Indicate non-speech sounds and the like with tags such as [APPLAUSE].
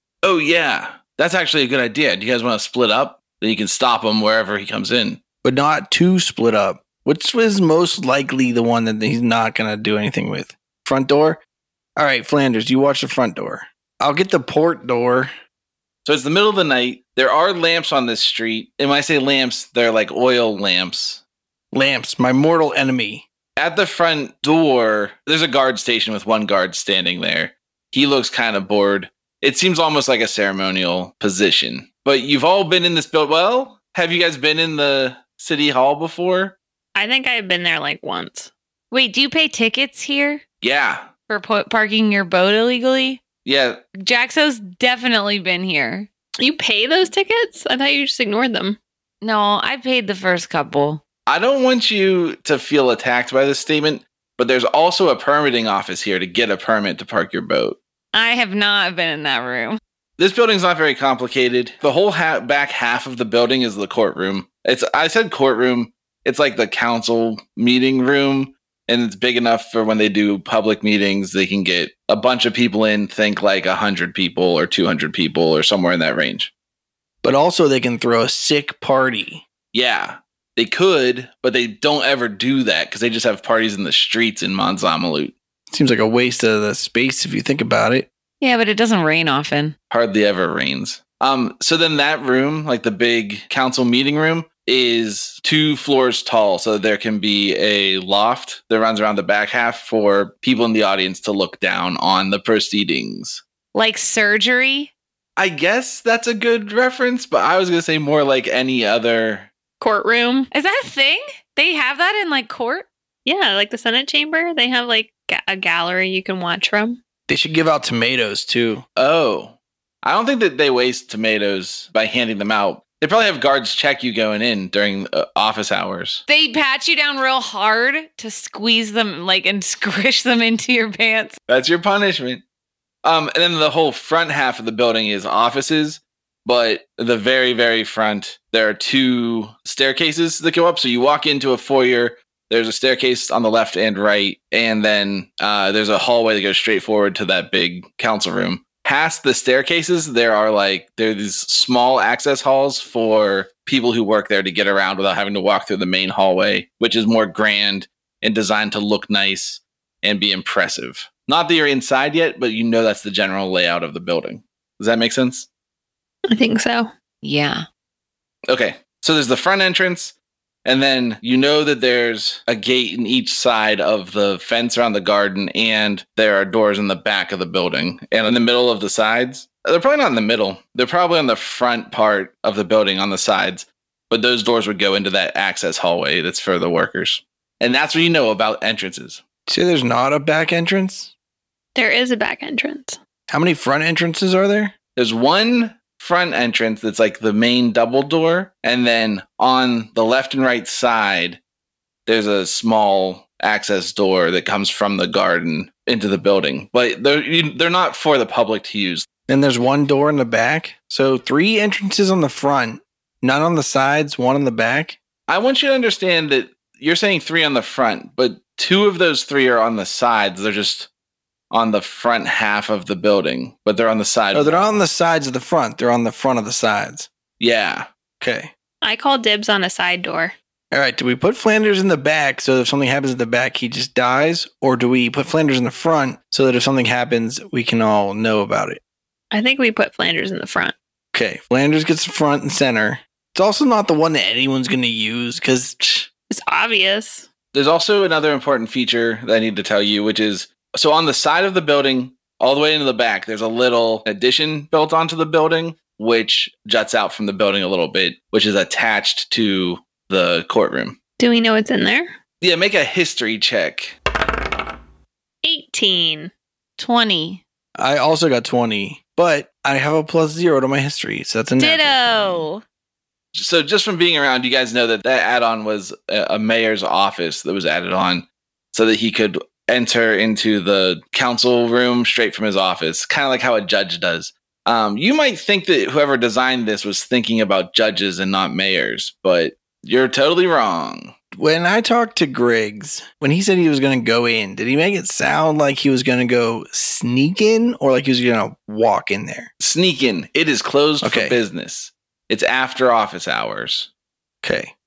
Oh, yeah. That's actually a good idea. Do you guys want to split up? Then you can stop him wherever he comes in. but not two split up. Which is most likely the one that he's not going to do anything with? Front door? All right, Flanders, you watch the front door. I'll get the port door. So it's the middle of the night. There are lamps on this street. And when I say lamps, they're like oil lamps. Lamps, my mortal enemy. At the front door, there's a guard station with one guard standing there. He looks kind of bored. It seems almost like a ceremonial position. But you've all been in this build. Well, have you guys been in the city hall before? I think I've been there like once. Wait, do you pay tickets here Yeah. for po- parking your boat illegally? Yeah, Jaxo's definitely been here. You pay those tickets? I thought you just ignored them. No, I paid the first couple. I don't want you to feel attacked by this statement, but there's also a permitting office here to get a permit to park your boat. I have not been in that room. This building's not very complicated. The whole ha- back half of the building is the courtroom. It's I said courtroom. It's like the council meeting room, and it's big enough for when they do public meetings, they can get a bunch of people in. Think like hundred people or two hundred people or somewhere in that range. But also, they can throw a sick party. Yeah, they could, but they don't ever do that because they just have parties in the streets in Monzamalut. Seems like a waste of the space if you think about it. Yeah, but it doesn't rain often. Hardly ever rains. Um, so then that room, like the big council meeting room, is two floors tall. So there can be a loft that runs around the back half for people in the audience to look down on the proceedings. Like surgery? I guess that's a good reference, but I was going to say more like any other. Courtroom? Is that a thing? They have that in like court? Yeah, like the Senate chamber. They have like ga- a gallery you can watch from. They should give out tomatoes too. Oh, I don't think that they waste tomatoes by handing them out. They probably have guards check you going in during uh, office hours. They pat you down real [LAUGHS] hard to squeeze them like and squish them into your pants. That's your punishment. Um, and then the whole front half of the building is offices, but the very, very front, there are two staircases that go up. So you walk into a foyer, there's a staircase on the left and right, and then uh, there's a hallway that goes straight forward to that big council room. Past the staircases, there are like there are these small access halls for people who work there to get around without having to walk through the main hallway, which is more grand and designed to look nice and be impressive. Not that you're inside yet, but you know that's the general layout of the building. Does that make sense? I think so. Yeah. Okay. So there's the front entrance, and then you know that there's a gate in each side of the fence around the garden, and there are doors in the back of the building. And in the middle of the sides, they're probably not in the middle, they're probably on the front part of the building on the sides, but those doors would go into that access hallway that's for the workers. And that's what you know about entrances. See, there's not a back entrance. There is a back entrance. How many front entrances are there? There's one front entrance that's like the main double door, and then on the left and right side, there's a small access door that comes from the garden into the building. But they're you- they're not for the public to use. Then there's one door in the back. So three entrances on the front, none on the sides, one on the back. I want you to understand that you're saying three on the front, but two of those three are on the sides. They're just on the front half of the building, but they're on the side. Oh, they're not on the sides of the front. They're on the front of the sides. yeah. Okay. I call dibs on a side door. All right. Do we put Flanders in the back so that if something happens at the back, he just dies? Or do we put Flanders in the front so that if something happens, we can all know about it? I think we put Flanders in the front. Okay. Flanders gets the front and center. It's also not the one that anyone's going to use because It's obvious. There's also another important feature that I need to tell you, which is so on the side of the building, all the way into the back, there's a little addition built onto the building, which juts out from the building a little bit, which is attached to the courtroom. Do we know what's in there? Yeah, make a history check. 18. 20. I also got 20, but I have a plus zero to my history. So that's a natural Ditto. So just from being around, you guys know that that add-on was a a mayor's office that was added on so that he could enter into the council room straight from his office, kind of like how a judge does. Um, you might think that whoever designed this was thinking about judges and not mayors, but you're totally wrong. When I talked to Griggs, when he said he was going to go in, did he make it sound like he was going to go sneak in or like he was going to walk in there? Sneak in. It is closed Okay. for business. It's after office hours. Okay.